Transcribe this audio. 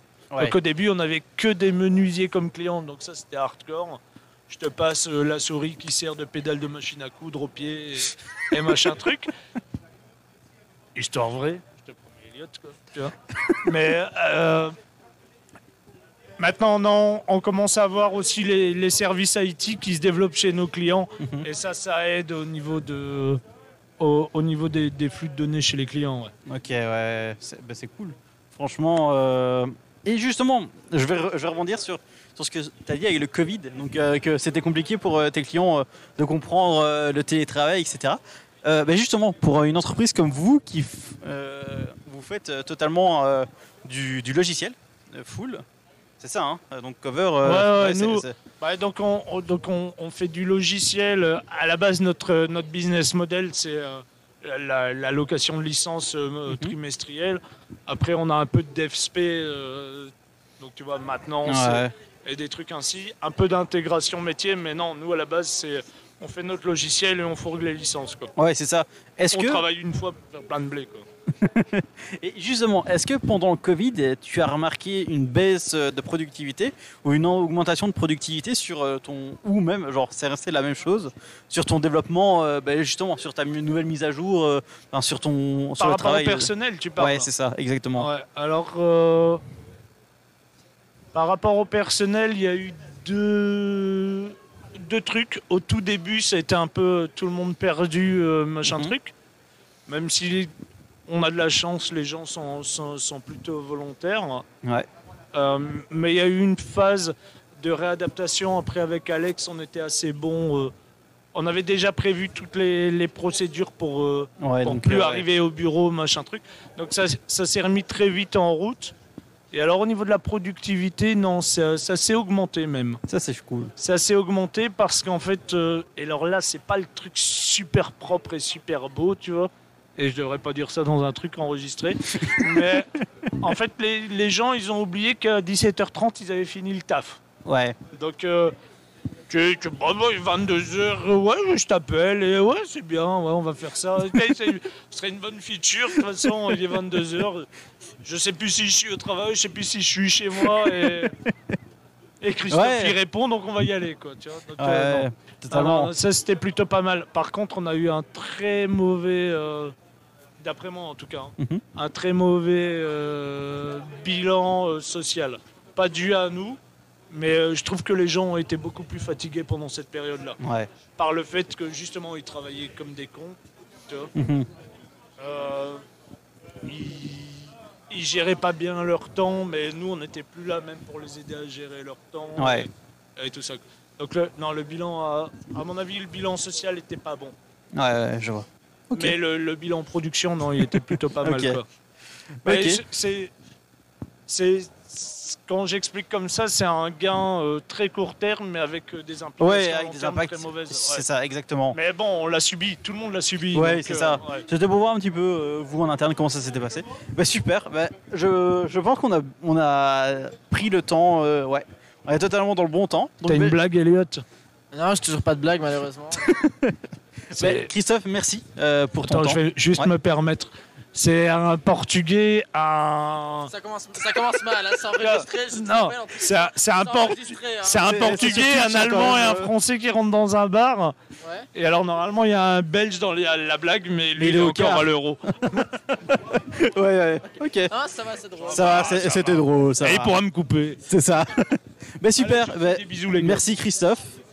Ouais. Donc au début, on avait que des menuisiers comme clients, donc ça c'était hardcore. Je te passe euh, la souris qui sert de pédale de machine à coudre au pied et, et machin truc. Histoire vraie, je te promets Elliot, quoi. Tu vois Mais euh, maintenant, non, on commence à voir aussi les, les services IT qui se développent chez nos clients. Mhm. Et ça, ça aide au niveau, de, au, au niveau des, flux de données chez les clients. ouais. Ok, ouais, c'est bah, cool. Franchement. euh, Et justement, je vais, je vais rebondir sur, sur ce que tu as dit avec le Covid. Donc, euh, que c'était compliqué pour euh, tes clients de comprendre le télétravail, etc. Bah, justement, pour une entreprise comme vous qui vous faites totalement du, logiciel, full, c'est ça, hein Donc, cover. euh, Ouais, ouais, nous- Ouais, donc on, on- donc on, on fait du logiciel. Euh, À la base, notre, notre business model, c'est euh, la, la location de licence euh, Mhm. trimestrielle. Après, on a un peu de DevSP. euh, donc tu vois, maintenant, Ouais. et des trucs ainsi. Un peu d'intégration métier, mais non, nous, à la base, c'est on fait notre logiciel et on fourgue les licences. Quoi. Ouais, c'est ça. Est-ce On que. travaille une fois pour faire plein de blé. Quoi. Et justement, est-ce que pendant le Covid, tu as remarqué une baisse de productivité ou une augmentation de productivité sur euh, ton ou même genre c'est resté la même chose sur ton développement euh, ben, justement sur ta nouvelle mise à jour euh, enfin, sur ton sur Par le rapport travail au personnel, tu parles Ouais, c'est ça, exactement. Ouais, alors, euh, par rapport au personnel, il y a eu deux, deux trucs. Au tout début, ça a été un peu tout le monde perdu, machin Mhm. truc. Même si on a de la chance, les gens sont, sont, sont plutôt volontaires. Ouais. Euh, mais il y a eu une phase de réadaptation. Après, avec Alex, on était assez bon. euh, on avait déjà prévu toutes les, les procédures pour, euh, Ouais, pour donc, plus euh, arriver au bureau, machin truc. Donc ça, ça s'est remis très vite en route. Et alors au niveau de la productivité, non, ça, ça s'est augmenté même. Ça c'est cool. Ça s'est augmenté parce qu'en fait, et alors là, c'est pas le truc super propre et super beau, tu vois. Et je devrais pas dire ça dans un truc enregistré. mais en fait, les, les gens, ils ont oublié qu'à 17h30, ils avaient fini le taf. Ouais. Donc, euh, tu, tu, bon, bon, 22h, ouais, je t'appelle, et ouais, c'est bien, ouais, on va faire ça. Ce serait une bonne feature, de toute façon, il est 22h. Je sais plus si je suis au travail, je sais plus si je suis chez moi, et, et Christophe Ouais. y répond, donc on va y aller, quoi, tu vois. Donc, Ouais, euh, totalement. Non, ça, c'était plutôt pas mal. Par contre, on a eu un très mauvais, euh, d'après moi en tout cas, hein, Mhm. un très mauvais euh, bilan euh, social. Pas dû à nous, mais je trouve que les gens ont été beaucoup plus fatigués pendant cette période-là. Ouais. Par le fait que justement, ils travaillaient comme des cons. tu vois. Mhm. Ils, ils géraient pas bien leur temps, mais nous, on n'était plus là même pour les aider à gérer leur temps Ouais. et, et tout ça. Donc, le, non, le bilan, a- à mon avis, le bilan social était pas bon. Ouais, ouais, je vois. Mais le, le bilan production, non, il était plutôt pas mal. Ok. Quoi. Mais Ok. c'est- c'est, c'est, c'est- quand j'explique comme ça, c'est un gain euh, très court terme, mais avec euh, des implications Ouais, avec des impacts. très mauvaises. C'est Ouais. ça, exactement. Mais bon, on l'a subi, tout le monde l'a subi. Donc, c'est euh, ça. ouais. C'était pour voir un petit peu, euh, vous en interne, comment ça s'était passé. Bah, super. Bah, je, je pense qu'on a, on a pris le temps. euh, ouais. On est totalement dans le bon temps. T'as une blague, Elliot Non, j'ai toujours pas de blague malheureusement. bah, Christophe, merci euh, pour ton Attends, temps. je vais juste Ouais. me permettre. C'est un portugais, un. ça, commence, ça commence mal, hein, c'est enregistré. je te Non, c'est un, c'est un por- hein. c'est un portugais, un allemand et un même. français qui rentrent dans un bar. Ouais. Et alors, normalement, il y a un belge dans les- la blague, mais lui, il il est au encore à l'euro. Ouais, ouais. Ok. Ah, ça va, c'est drôle. Ça va, c'était drôle. Ça Et il va. pourra me couper. C'est ça. bah, super. Bah, bisous, les gars. merci Christophe.